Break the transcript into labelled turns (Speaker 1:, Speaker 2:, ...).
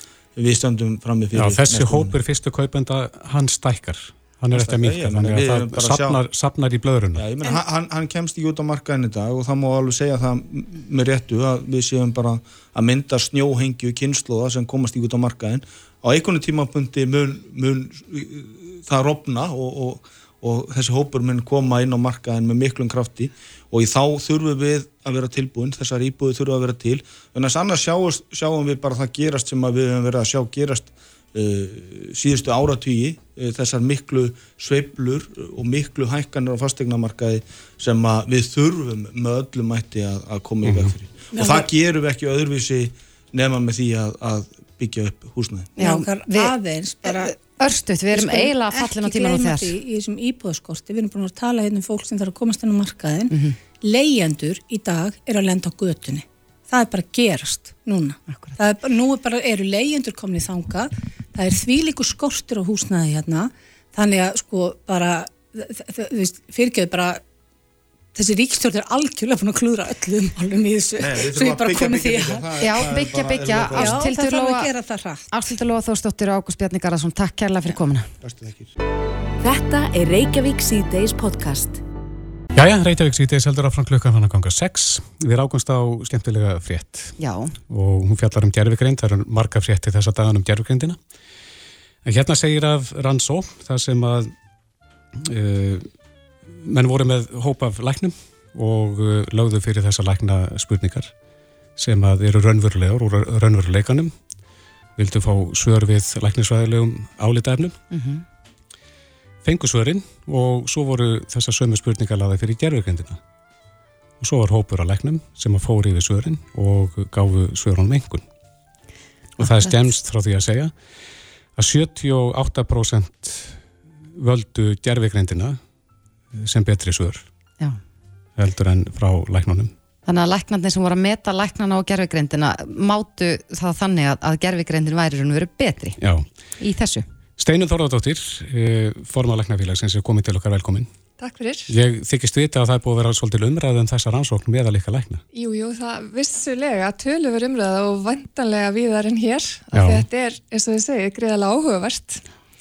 Speaker 1: við stöndum frammi
Speaker 2: Já,
Speaker 1: fyrir
Speaker 2: þessi
Speaker 1: næstu
Speaker 2: hópur fyrstu kaupenda, hann stækkar. Hann er eftir að
Speaker 1: ég
Speaker 2: þannig að það sapnar, sapnar í blöðruna.
Speaker 1: Já, ég meina, hann, hann kemst ekki út á markaðin í dag og það má alveg segja það með réttu að við séum bara að mynda snjóhengju kynnslóða sem komast ekki út á markaðin á einhvern tímapunkti mun, mun uh, það rofna og, og, og þessi hópur mun koma inn á markaðin með miklum krafti og í þá þurfum við að vera tilbúin þessar íbúði þurfum að vera til en þess annars sjáum, sjáum við bara það gerast sem að við höfum verið að sjá gerast síðustu áratugi uh, þessar miklu sveiflur og miklu hækkanir á fastegnamarkaði sem að við þurfum með öllum mætti að, að koma í veg fyrir. Og það gerum við ekki öðruvísi nema með því að, að byggja upp húsnæði.
Speaker 3: Já, við-
Speaker 4: aðeins bara
Speaker 3: Örstuðt, við erum eiginlega fallin á
Speaker 4: ekki
Speaker 3: tímanum
Speaker 4: gleyma
Speaker 3: þegar.
Speaker 4: því í þessum íbúðaskorti, við erum búin að tala hérna um fólk sem þarf að komast inn á markaðin
Speaker 3: Mhm.
Speaker 4: leyendur í dag er að lenda á götunni. Það er bara að gerast núna.
Speaker 3: Akkúrat.
Speaker 4: það er bara, nú er bara, eru leyendur komin í þanga það er þvílíku skortur á húsnæði hérna, þannig að sko bara, fyrirgeðu bara þessi ríkstjórn er algjörlega búin að klúðra öllum málum í þessu
Speaker 1: Nei, við
Speaker 4: svo ég bara komið því
Speaker 3: Já, byggja, byggja,
Speaker 1: bara-
Speaker 4: Já, það
Speaker 3: Ásthildur
Speaker 4: þarf að
Speaker 3: Lóa-
Speaker 4: gera það hratt
Speaker 3: Ástildur Lóa Þórsdóttir og Ágúst Bjarni Garðarsson, takk kærlega fyrir komuna.
Speaker 1: Bestu þakkir.
Speaker 5: Þetta er Reykjavík C-Days podcast.
Speaker 2: Jæja, Reykjavík síðdeis heldur áfram klukkan hann að ganga 6. Við rákumst á skemmtilega frétt
Speaker 3: Já,
Speaker 2: og hún fjallar um gerfigreind, það eru margar frétti þessa dagan um gerfigreindina. En hérna segir af Rannsó, það sem að uh, menn voru með hóp af læknum og uh, lögðu fyrir þessa lækna spurningar sem að eru raunverulegar úr raunveruleikanum vildu fá svör við læknisvæðilegum álitaefnum
Speaker 3: mhm.
Speaker 2: Fengu svörin og svo voru þessar sömu spurningar laðið fyrir gerfugreindina. Og svo var hópur að læknum sem að fóri yfir svörin og gáfu svörunum engun. Og það er skemst frá því að segja að 78% völdu gerfugreindina sem betri svör
Speaker 3: já.
Speaker 2: heldur en frá læknunum.
Speaker 3: Þannig að læknarnir sem voru að meta læknana og gerfigreindina mátu það þannig að, að gerfigreindin væri raun og veru betri
Speaker 2: Já.
Speaker 3: í þessu.
Speaker 2: Steinun Þorðardóttir, formar læknafélagsins er komin til okkar velkomin.
Speaker 6: Takk fyrir.
Speaker 2: Ég þykist vita að það er búið að vera svolítil umræð um þessa rannsókn meðal ykkar lækna.
Speaker 6: Jú, jú, það vissulega tölur verið umræða og vantanlega víðar en hér. Þetta er, eins og þið segið, greiðalega áhugavert.